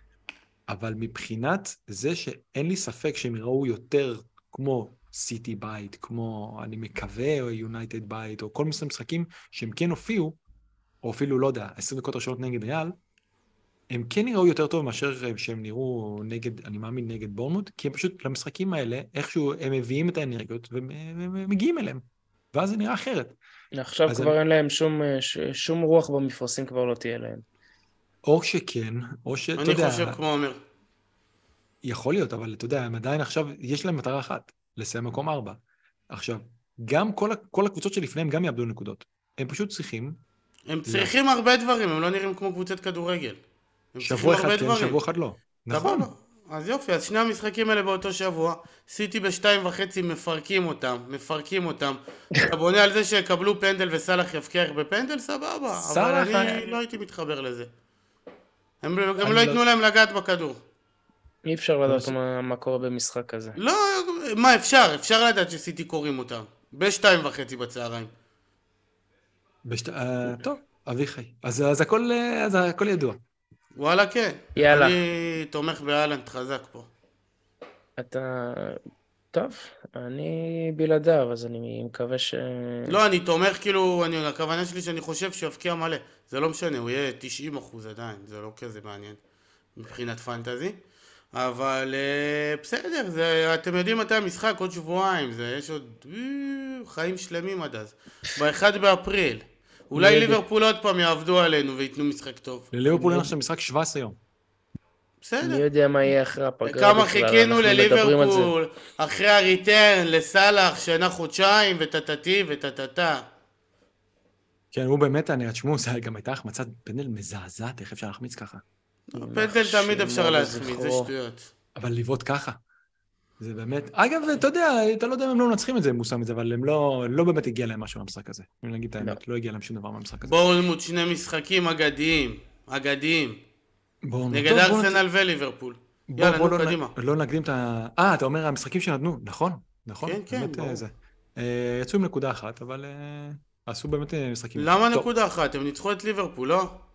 אבל מבחינת זה שאין לי ספק שהם יראו יותר כמו סיטי בית, כמו, אני מקווה, או יונייטד בית, או כל מיני משחקים שהם כן הופיעו, או אפילו, לא יודע, 20 דקות ראשונות נגד ריאל, הם כן נראו יותר טוב מאשר שהם נראו נגד, אני מאמין, נגד בורנמוט, כי הם פשוט, למשחקים האלה, איכשהו הם מביאים את האנרגיות ומגיעים אליהם, ואז זה נראה אחרת. עכשיו כבר אני... אין להם שום, שום רוח במפרשים, כבר לא תהיה להם. או שכן, או שאתה יודע... אני חושב כמו אומר. יכול להיות, אבל אתה יודע, הם עדיין עכשיו, יש להם מטרה אחת. לסיים מקום ארבע. עכשיו, גם כל, כל הקבוצות שלפניהם גם יאבדו נקודות. הם פשוט צריכים... הם צריכים הרבה דברים, הם לא נראים כמו קבוצת כדורגל. שבוע אחד כן, שבוע אחד לא. נכון. אז יופי, אז שני המשחקים האלה באותו שבוע, סיטי בשתיים וחצי מפרקים אותם, מפרקים אותם. אתה בונה על זה שיקבלו פנדל וסאלח יבקיח בפנדל, סבבה. אבל אני לא הייתי מתחבר לזה. הם לא ייתנו להם לגעת בכדור. אי אפשר לדעת מה, מה קורה במשחק כזה. לא, מה אפשר? אפשר לדעת שסיטי קוראים אותם. בשתיים וחצי בצהריים. בשת... אה, טוב, אביחי. אז, אז, הכל, אה, אז הכל ידוע. וואלה כן. יאללה. אני תומך באלנט חזק פה. אתה... טוב, אני בלעדיו, אז אני מקווה ש... לא, אני תומך כאילו, אני, הכוונה שלי שאני חושב שיבקיע מלא. זה לא משנה, הוא יהיה 90 אחוז עדיין, זה לא כזה מעניין מבחינת פנטזי. אבל אה, בסדר, זה, אתם יודעים מתי המשחק? עוד שבועיים, זה, יש עוד אה, חיים שלמים עד אז. ב-1 באפריל. אולי. ליברפול עוד פעם יעבדו עלינו וייתנו משחק טוב. לליברפול אין עכשיו משחק 17 יום. מי בסדר. יודע מה יהיה אחרי הפגרה כמה בכלל, חיכינו אנחנו מדברים על זה. לליברפול, אחרי הריטרן, לסאלח, שנה חודשיים, וטטטי וטטטה. כן, הוא באמת, אני, תשמעו, זה גם הייתה החמצת פנדל מזעזעת, איך אפשר להחמיץ ככה? פנדל תמיד אפשר שמור להחמיץ, זה. שטויות. אבל לבעוט ככה. זה באמת... אגב, אתה יודע, אתה לא יודע אם הם לא מנצחים את זה, אם הוא שם את זה, אבל הם לא, לא באמת הגיע להם משהו מהמשחק הזה. אם נגיד את האמת, לא הגיע להם שום דבר מהמשחק הזה. בורנמוט שני משחקים אגדיים, אגדיים, בואו... נגד טוב, ארסנל וליברפול. בוא, יאללה, בוא נו, לא, קדימה. נ- לא נקדים את ה... אה, אתה אומר המשחקים שנתנו, נכון, נכון. כן, כן, באמת, ברור. אה, זה. אה, יצאו עם נקודה אחת, אבל אה, עשו באמת אה, משחקים. למה טוב. נקודה אחת? הם ניצחו את ליברפול, לא?